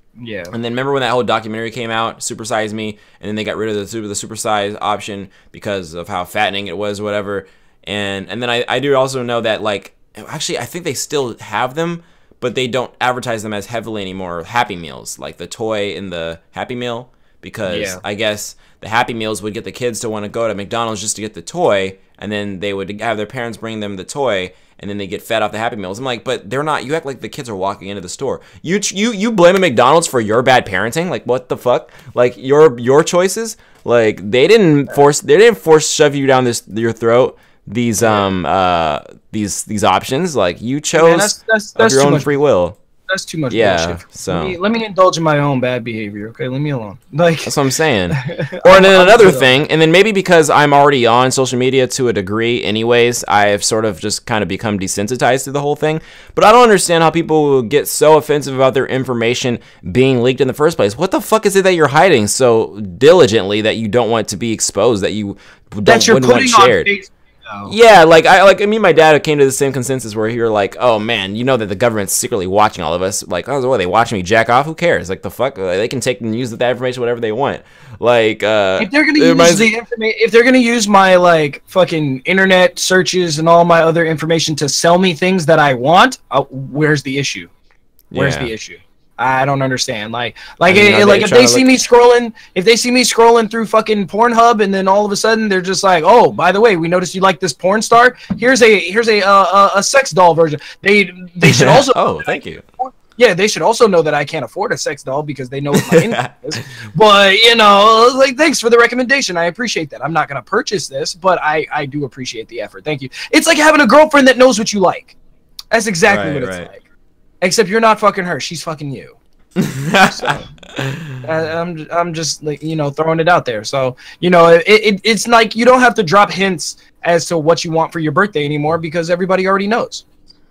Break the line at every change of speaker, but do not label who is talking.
Yeah.
And then remember when that whole documentary came out, Super Size Me, and then they got rid of the super the super size option because of how fattening it was, whatever. And and then I, I do also know that like actually I think they still have them, but they don't advertise them as heavily anymore. Happy Meals, like the toy in the Happy Meal, because
Yeah.
I guess the Happy Meals would get the kids to want to go to McDonald's just to get the toy, and then they would have their parents bring them the toy, and then they get fed off the Happy Meals. I'm like, but they're not. You act like the kids are walking into the store. You you you blame a McDonald's for your bad parenting? Like what the fuck? Like your your choices? Like they didn't force they didn't force shove you down this your throat these um uh these these options. Like you chose
Man, that's that's
of your own
much.
free will.
That's too much
Yeah,
bullshit.
so-
let me, let me indulge in my own bad behavior. Okay, leave me alone. Like
That's what I'm saying. Or then another thing, and then maybe because I'm already on social media to a degree, anyways, I've sort of just kind of become desensitized to the whole thing. But I don't understand how people will get so offensive about their information being leaked in the first place. What the fuck is it that you're hiding so diligently that you don't want to be exposed, that you don't
that you're
wouldn't want
putting on
shared?
Facebook. Now.
Yeah, like I like me and my dad came to the same consensus where you're like, oh man, you know that the government's secretly watching all of us. Like, oh, what are they watching me jack off? Who cares? Like the fuck, they can take and use that information whatever they want. Like, uh,
If they're gonna use
reminds-
the information, if they're gonna use my like fucking internet searches and all my other information to sell me things that I want, uh, where's the issue? Where's
Yeah.
the issue? I don't understand. Like, like,
I mean, are
like if they see
look-
me scrolling, if they see me scrolling through fucking Pornhub, and then all of a sudden they're just like, "Oh, by the way, we noticed you like this porn star. Here's a here's a uh, a, a sex doll version." They they should also
oh, thank you.
yeah, they should also know that I can't afford a sex doll because they know what my income is. But you know, like, thanks for the recommendation. I appreciate that. I'm not gonna purchase this, but I I do appreciate the effort. Thank you. It's like having a girlfriend that knows what you like. That's exactly
Right,
what it's
right.
like. Except you're not fucking her. She's fucking you. So, I, I'm I'm just like you know throwing it out there. So you know it, it it's like you don't have to drop hints as to what you want for your birthday anymore because everybody already knows.